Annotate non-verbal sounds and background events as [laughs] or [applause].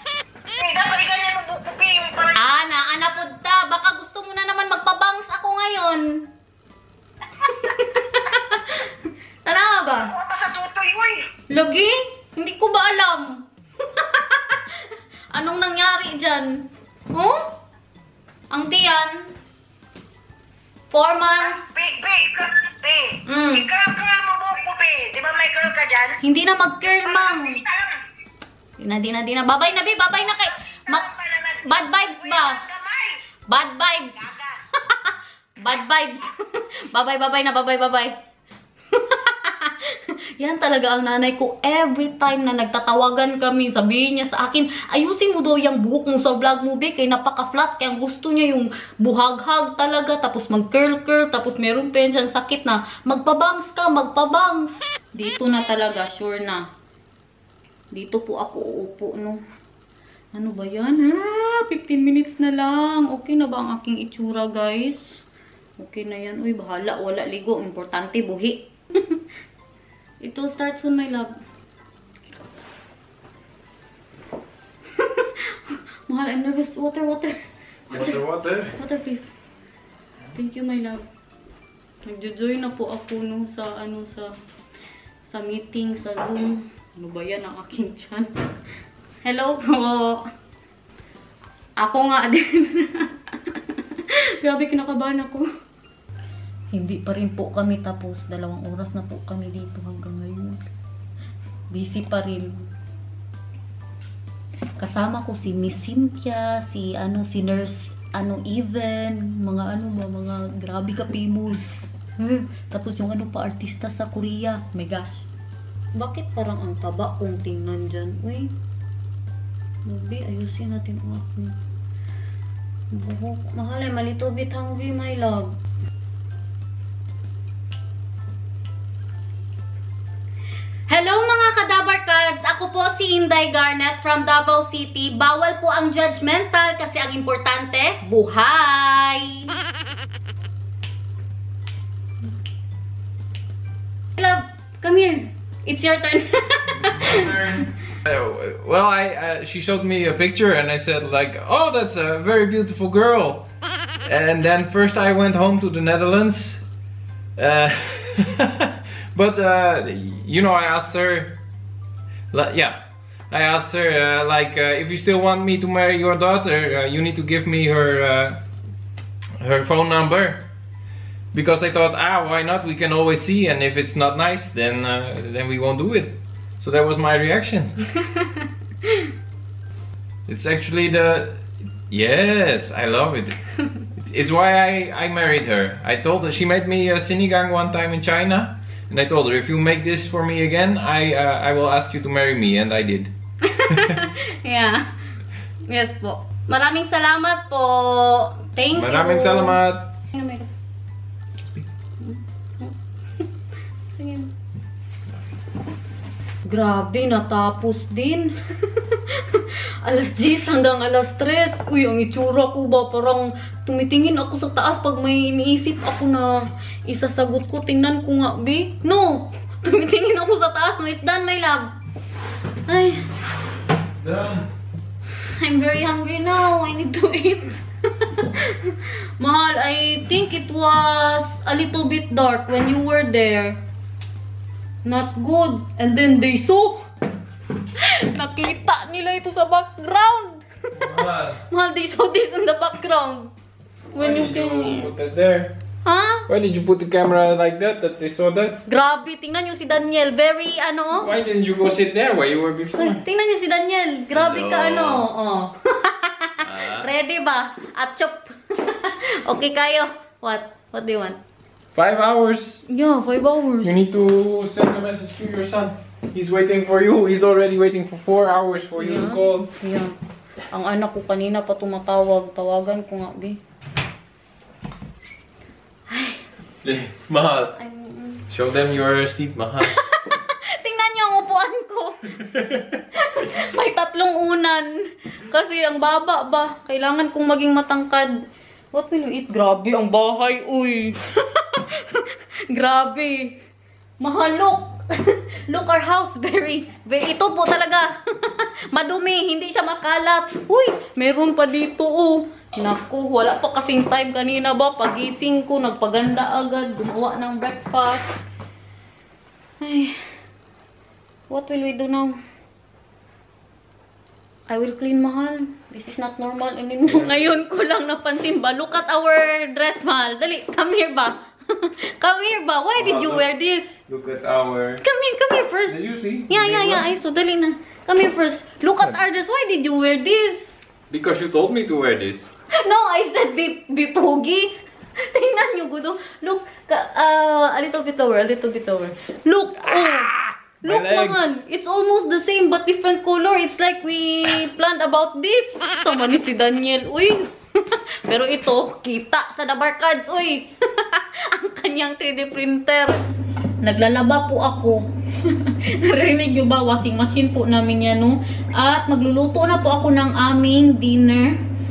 Ah, naanapod ta. Baka gusto mo na naman magpabangs ako ngayon. [laughs] Tanawa ba? Ako pa sa tutoy, uy! Lagi? Hindi ko ba alam? [laughs] Anong nangyari dyan? Huh? Ang tiyan? Four months? Be, be, be. Mm. Ikaw-curl mo buhok be. Di ba may curl ka dyan? Hindi na mag-curl, mang. Di na, di na, di na. Babay na, be. Babay na kay... Ma- bad vibes ba? Bad vibes. [laughs] Bad vibes. [laughs] babay, babay na, babay, babay. Yan talaga ang nanay ko. Every time na nagtatawagan kami, sabihin niya sa akin, ayusin mo daw yung buhok mo sa vlog mo, be. Kaya napaka-flat. Kaya gusto niya yung buhaghag talaga. Tapos mag-curl-curl. Tapos meron pa yan siyang sakit na, magpabangs ka, magpabangs. Dito na talaga, sure na. Dito po ako uupo, no. Ano ba yan? Ah, 15 minutes na lang. Okay na ba ang aking itsura, guys? Okay na yan. Uy, bahala. Wala ligo. Importante, buhi. [laughs] It will start soon, my love. [laughs] Mahal, I'm nervous. Water, water. Water, water. Water, please. Thank you, my love. Nagjo-join na po ako no sa ano sa sa meeting sa Zoom. Ano ba yan ang aking chan? [laughs] Hello po. Ako nga din. [laughs] Grabe kinakabahan ako. Hindi pa rin po kami tapos. Dalawang oras na po kami dito hanggang ngayon. busy pa rin. Kasama ko si Miss Cynthia, si ano si Nurse ano even, mga ano ba, mga grabe ka famous. Eh, Tapos yung ano pa artista sa Korea. Oh my gosh. Bakit parang ang taba kong tingnan dyan? Uy. Nabi, ayusin natin ang aking buhok. Mahal ay malito bit hungry, my love. Si Inday Garnet from Davao City. Bawal po ang judgmental kasi ang importante, buhay! Love, come here. It's your turn. [laughs] Well, I uh, she showed me a picture and I said like, oh, that's a very beautiful girl. [laughs] And then first I went home to the Netherlands, uh, [laughs] but uh, you know I asked her, yeah, I asked her uh, like uh, if you still want me to marry your daughter, uh, you need to give me her uh, her phone number. Because I thought, ah, why not? We can always see, and if it's not nice, then uh, then we won't do it. So that was my reaction. [laughs] it's actually the yes, I love it. It's, it's why I, I married her. I told her she made me a sinigang one time in China, and I told her if you make this for me again, I uh, I will ask you to marry me, and I did. [laughs] yeah. Yes po. Maraming salamat po. Thank you. Maraming salamat. Sige. Grabe, natapos din. [laughs] alas 10 hanggang alas 3. Uy, ang itsura ko ba? Parang tumitingin ako sa taas pag may iniisip ako na isasagot ko. Tingnan ko nga, be. No! [laughs] Tumitingin ako sa taas. No, it's done, my love. Ay, I'm very hungry now. I need to eat. [laughs] Mahal, I think it was a little bit dark when you were there. Not good. And then they saw. [laughs] Nakita nila ito sa background. [laughs] Mahal, they saw this in the background. When you came. put that there? Ha? Why did you put the camera like that? That they saw that? Grabe, tingnan niyo si Daniel. Very, ano? Why didn't you go sit there where you were before? Ay, tingnan niyo si Daniel. Grabe ka, ano? Hello. Oh. [laughs] Ready ba? Atchop. [laughs] okay kayo. What? What do you want? Five hours. Yeah, five hours. You need to send a message to your son. He's waiting for you. He's already waiting for four hours for you to Yeah. call. Yeah. Ang anak ko kanina pa tumatawag. Tawagan ko nga, Bi. Mahal. Mm. Show them your seat, Mahal. [laughs] Tingnan niyo ang upuan ko. [laughs] May tatlong unan. Kasi ang baba ba? Kailangan kong maging matangkad. What will you eat? Grabe ang bahay, uy. [laughs] Grabe. Mahal, look. look, our house, very, very, ito po talaga. Madumi, hindi siya makalat. Uy, meron pa dito, oh. Naku, wala pa kasing time kanina ba? Pagising ko, nagpaganda agad, gumawa ng breakfast. Ay, what will we do now? I will clean, mahal. This is not normal anymore. Ngayon ko lang napansin ba? Look at our dress, mahal. Dali, come here ba? [laughs] come here ba? Why did you wear this? Look at our. Come here, come here first. Did you see? Yeah, yeah, yeah. Ay, so dali na. Come here first. Look at our dress. Why did you wear this? Because you told me to wear this. No, I said be, be pogi. [laughs] Tingnan niyo, Gudo. Look, uh, a little bit over, a little bit over. Look, oh. My Look, legs. man. It's almost the same but different color. It's like we planned about this. Tama ni si Daniel. Uy. [laughs] Pero ito, kita sa Dabar Cards. Uy. [laughs] Ang kanyang 3D printer. Naglalaba po ako. Narinig nyo ba? Washing machine po namin yan, no? At magluluto na po ako ng aming dinner.